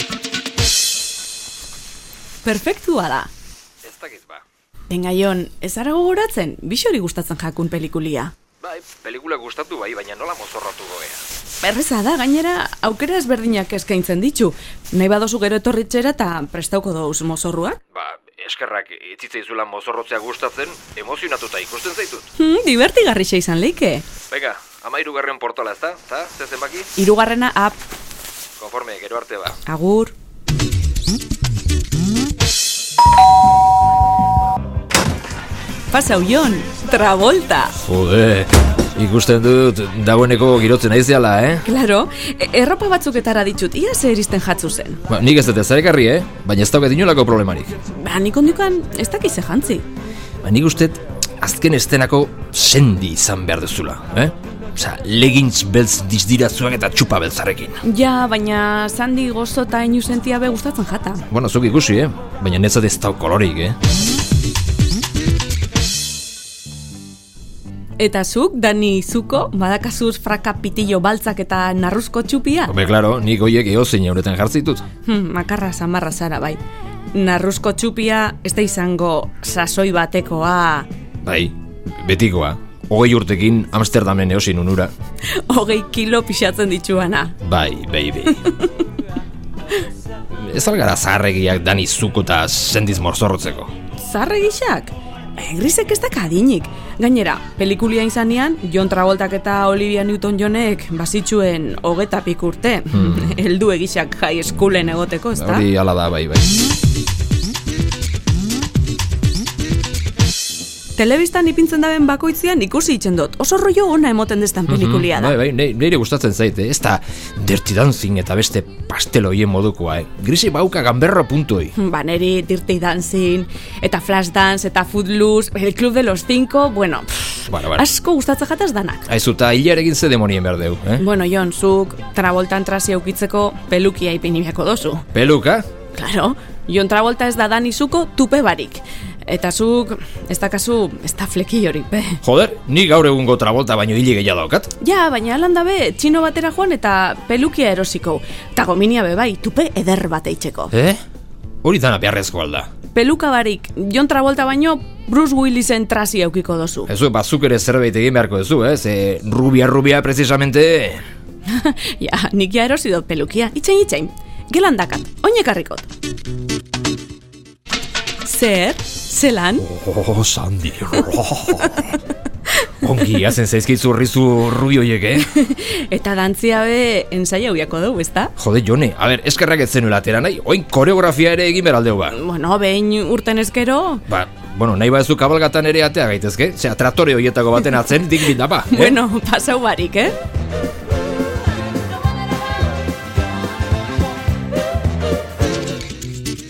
Perfektua da. Ez dakit ba. Benga Jon, ez ara gogoratzen, bisori gustatzen jakun pelikulia. Bai, pelikula gustatu bai, baina nola mozorratu gogea. Berreza da, gainera, aukera ezberdinak eskaintzen ditu. Nahi badozu gero etorritxera eta prestauko dauz mozorruak? Ba, eskerrak itzitzaizula mozorrotzea gustatzen, emozionatuta ikusten zaitut. Hmm, divertigarri xe izan leike. Bega, ama irugarren portala ezta, ta, ze zenbaki? Hirugarrena ap, Konforme, gero arte ba. agur. Pasau Jon, Travolta. Jode, ikusten dut, dagoeneko girotzen aiziala, eh? Claro, e- erropa batzuketara ditut, ia ze eristen jatzu zen. Ba, nik ez dut ezarekarri, eh? Baina ez daukat inolako problemarik. Ba, nik ondukan ez dakiz jantzi. Ba, nik uste dut, azken estenako sendi izan behar duzula, eh? Osa, legintz beltz dizdirazuak eta txupa beltzarekin. Ja, baina Sandy gozo eta inusentia be gustatzen jata. Bueno, zuk ikusi, eh? Baina netzat ez dau kolorik, eh? Eta zuk, Dani Zuko, badakazuz fraka pitillo baltzak eta narruzko txupia? Hombre, claro, nik hoiek eozein euretan jartzitut. Hm, makarra samarra zara bai. Narruzko txupia ez da izango sasoi batekoa Bai, betikoa. Hogei urtekin Amsterdamen eosin unura. hogei kilo pixatzen dituana. Bai, baby. Ez algara zaharregiak dani zuko eta sendiz morzorrotzeko. Zarre gixak? Eh, Grisek ez da kadinik. Gainera, pelikulia izanean, John Travoltak eta Olivia Newton-Johnek bazitxuen hogeta pik urte. Heldu egixak jai eskulen egoteko, ez da? Hmm. Hori ala da, bai, bai. Telebistan ipintzen daben bakoitzean ikusi itzen dut. Oso rollo ona emoten destan pelikulia Mm, da. Bai, bai, nei- neire gustatzen zaite, ez da Dirty Dancing eta beste pasteloien modukoa, eh? Grisi bauka ganberro puntoi. Ba, neri Dirty Dancing, eta Flash Dance, eta Footloose, El Club de los Cinco, bueno, pff, Bueno, bueno. asko gustatzen jataz danak. Aizuta, hilarekin ze demonien behar deu, eh? Bueno, Jon, zuk Travoltan trasia ukitzeko pelukia ipini beharko dozu. Peluka? Claro, Jon Travolta ez da dan izuko tupe barik. Eta zuk, ez da kasu, ez da fleki hori, be. Joder, ni gaur egungo trabolta baino hile gehiago daukat. Ja, baina lan dabe, txino batera joan eta pelukia erosiko. Eta gominia be bai, tupe eder bat eitzeko. Eh? Hori dana beharrezko alda. Peluka barik, Jon Travolta baino, Bruce Willisen trasia ukiko dozu. Ez bazuk ere zerbait egin beharko duzu, ez? E, rubia, rubia, precisamente... ja, nik ja erosi dut pelukia, itxain itxain. Gelan dakat, oinek harrikot. Zer, zelan, Oh, Sandy, Ongi, hazen zaizkitzu rizu rubio hoiek, eh? eta dantzia be ensaia uiako dugu, ezta? Jode, Jone, a ber, eskerrak ez zenuela atera nahi, oin koreografia ere egin beraldeu ba. Bueno, behin urten ezkero, Ba, bueno, nahi baduzu kabalgatan ere atea gaitezke, zera traktore hoietako baten atzen dik bindapa. eh? bueno, pasau barik, eh?